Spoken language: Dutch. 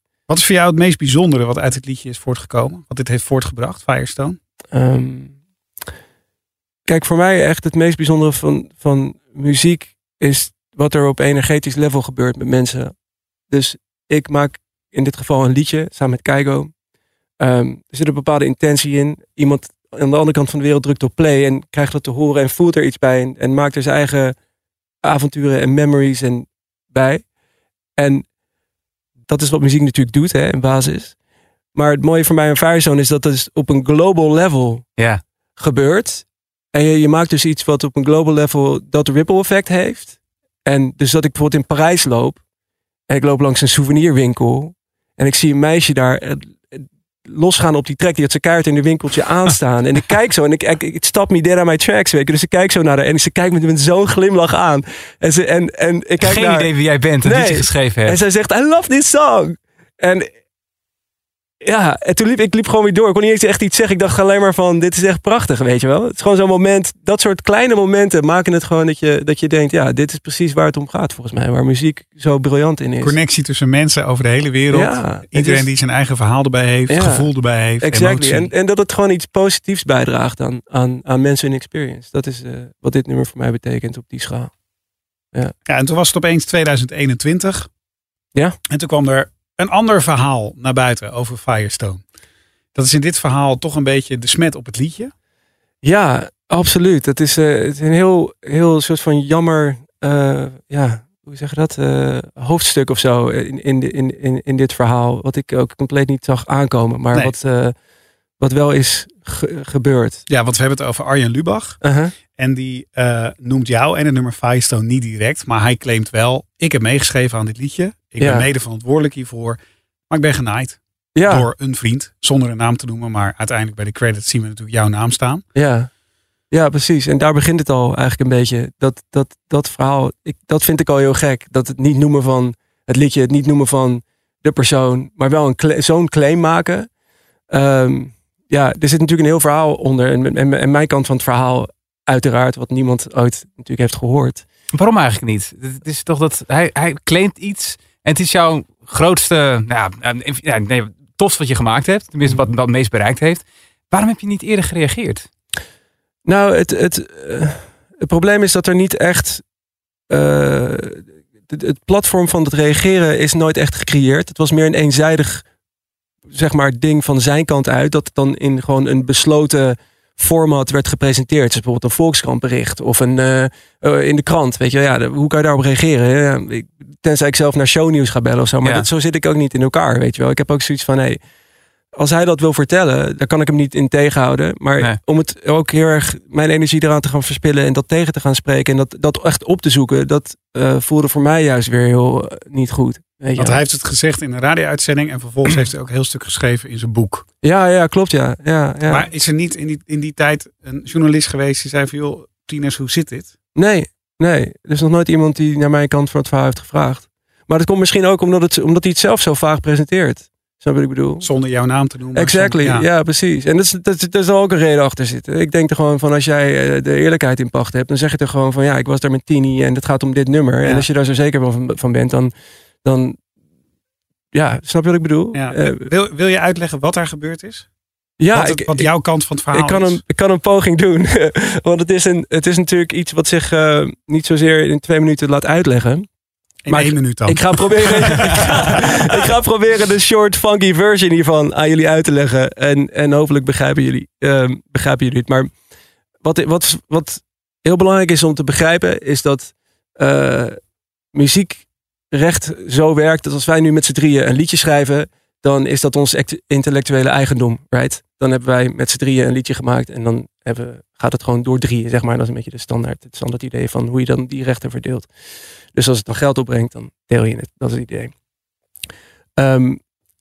Wat is voor jou het meest bijzondere wat uit het liedje is voortgekomen? Wat dit heeft voortgebracht, Firestone? Ehm, kijk, voor mij echt het meest bijzondere van, van muziek is wat er op energetisch level gebeurt met mensen. Dus ik maak in dit geval een liedje samen met Keigo. Ehm, er zit een bepaalde intentie in. Iemand aan de andere kant van de wereld drukt op play en krijgt dat te horen en voelt er iets bij en, en maakt er zijn eigen avonturen en memories en bij. En dat is wat muziek natuurlijk doet, hè, in basis. Maar het mooie voor mij aan Firezone is dat het op een global level Ja. gebeurt. En je, je maakt dus iets wat op een global level dat ripple effect heeft. En dus dat ik bijvoorbeeld in Parijs loop. En ik loop langs een souvenirwinkel. En ik zie een meisje daar eh, losgaan op die trek. Die had zijn kaart in de winkeltje aanstaan. En ik kijk zo en ik, ik, ik stap me dead aan mijn tracks. Weet. Dus ik kijk zo naar haar. En ze kijkt me met zo'n glimlach aan. En, ze, en, en ik kijk Geen naar, idee wie jij bent en Nee. wie je geschreven en hebt. zij zegt, I love this song. En ja, en toen liep ik liep gewoon weer door. Ik kon niet eens echt iets zeggen. Ik dacht alleen maar van, dit is echt prachtig, weet je wel. Het is gewoon zo'n moment, dat soort kleine momenten maken het gewoon dat je, dat je denkt, ja, dit is precies waar het om gaat volgens mij. Waar muziek zo briljant in is. Connectie tussen mensen over de hele wereld. Ja, Iedereen is- die zijn eigen verhaal erbij heeft, Ja. gevoel erbij heeft, Exactly. emotie. En, en dat het gewoon iets positiefs bijdraagt aan, aan, aan mensen in experience. Dat is eh, wat dit nummer voor mij betekent op die schaal. Ja. Ja, en toen was het opeens 2021. Ja. En toen kwam er een ander verhaal naar buiten over Firestone. Dat is in dit verhaal toch een beetje de smet op het liedje. Ja, absoluut. Het is, eh, het is een heel, heel soort van jammer, eh, ja, hoe zeg je dat, eh, hoofdstuk of zo in, in, de- in, in, in dit verhaal. Wat ik ook compleet niet zag aankomen, maar Nee. wat, wat wel is ge- gebeurd. Ja, want we hebben het over Arjen Lubach. Uh-huh. En die eh, noemt jou en het nummer Firestone niet direct. Maar hij claimt wel, ik heb meegeschreven aan dit liedje. Ik Ja. ben mede verantwoordelijk hiervoor. Maar ik ben genaaid Ja, door een vriend. Zonder een naam te noemen. Maar uiteindelijk bij de credits zien we natuurlijk jouw naam staan. ja. ja, precies. En daar begint het al eigenlijk een beetje. Dat, dat, dat verhaal, ik, dat vind ik al heel gek. Dat het niet noemen van het liedje, het niet noemen van de persoon, maar wel een zo'n claim maken. Ehm, ja, er zit natuurlijk een heel verhaal onder. En, en, en mijn kant van het verhaal, uiteraard, wat niemand ooit natuurlijk heeft gehoord. Waarom eigenlijk niet? Het is toch dat hij, hij claimt iets en het is jouw grootste, nou, ja, eh, nee, tofst wat je gemaakt hebt. Tenminste, wat, wat het meest bereikt heeft. Waarom heb je niet eerder gereageerd? Nou, het, het, eh, het probleem is dat er niet echt. eh, het, het platform van het reageren is nooit echt gecreëerd. Het was meer een eenzijdig zeg maar, ding van zijn kant uit. Dat dan in gewoon een besloten format werd gepresenteerd. Dus bijvoorbeeld een Volkskrant of een, eh, eh, in de krant. Weet je, ja, de- hoe kan je daarop reageren? Ja, ik, tenzij ik zelf naar shownieuws ga bellen of zo. Maar Ja. dat, zo zit ik ook niet in elkaar, weet je wel. Ik heb ook zoiets van, hey, als hij dat wil vertellen, dan kan ik hem niet in tegenhouden. Maar Nee. om het ook heel erg mijn energie eraan te gaan verspillen en dat tegen te gaan spreken en dat, dat echt op te zoeken, dat eh, voelde voor mij juist weer heel eh, niet goed. Weet je Want hij heeft het gezegd in een radio-uitzending. En vervolgens heeft hij ook een heel stuk geschreven in zijn boek. Ja, ja, klopt, ja. ja, ja. Maar is er niet in die, in die tijd een journalist geweest die zei van... joh, tieners, hoe zit dit? Nee, Nee, er is nog nooit iemand die naar mijn kant van het verhaal heeft gevraagd. Maar dat komt misschien ook omdat, het, omdat hij het zelf zo vaag presenteert. Snap wat ik bedoel? Zonder jouw naam te noemen. Exactly, ja. precies. En dat is, dat, is- daar zal ook een reden achter zitten. Ik denk er gewoon van, als jij eh, de eerlijkheid in pacht hebt, dan zeg je er gewoon van, ja, ik was daar met Tini en het gaat om dit nummer. En als je daar zo zeker van, van bent, dan, dan, ja, snap je wat ik bedoel? Ja. Eh, wil, wil je uitleggen wat daar gebeurd is? ja, wat, het- wat jouw kant van het verhaal ik kan, is? een, ik kan een poging doen. Want het is, een, het is natuurlijk iets wat zich eh, niet zozeer in twee minuten laat uitleggen. In maar één minuut dan. Ik ga, proberen, ik, ga, ik ga proberen de short funky version hiervan aan jullie uit te leggen. En, en hopelijk begrijpen jullie, ehm, begrijpen jullie het. Maar wat, wat, wat heel belangrijk is om te begrijpen, is dat eh, muziekrecht zo werkt dat als wij nu met z'n drieën een liedje schrijven, dan is dat ons intellectuele eigendom, right? Dan hebben wij met z'n drieën een liedje gemaakt en dan hebben, gaat het gewoon door drieën, zeg maar. Dat is een beetje de standaard, het standaard idee van hoe je dan die rechten verdeelt. Dus als het dan geld opbrengt, dan deel je het. Dat is het idee. Ehm,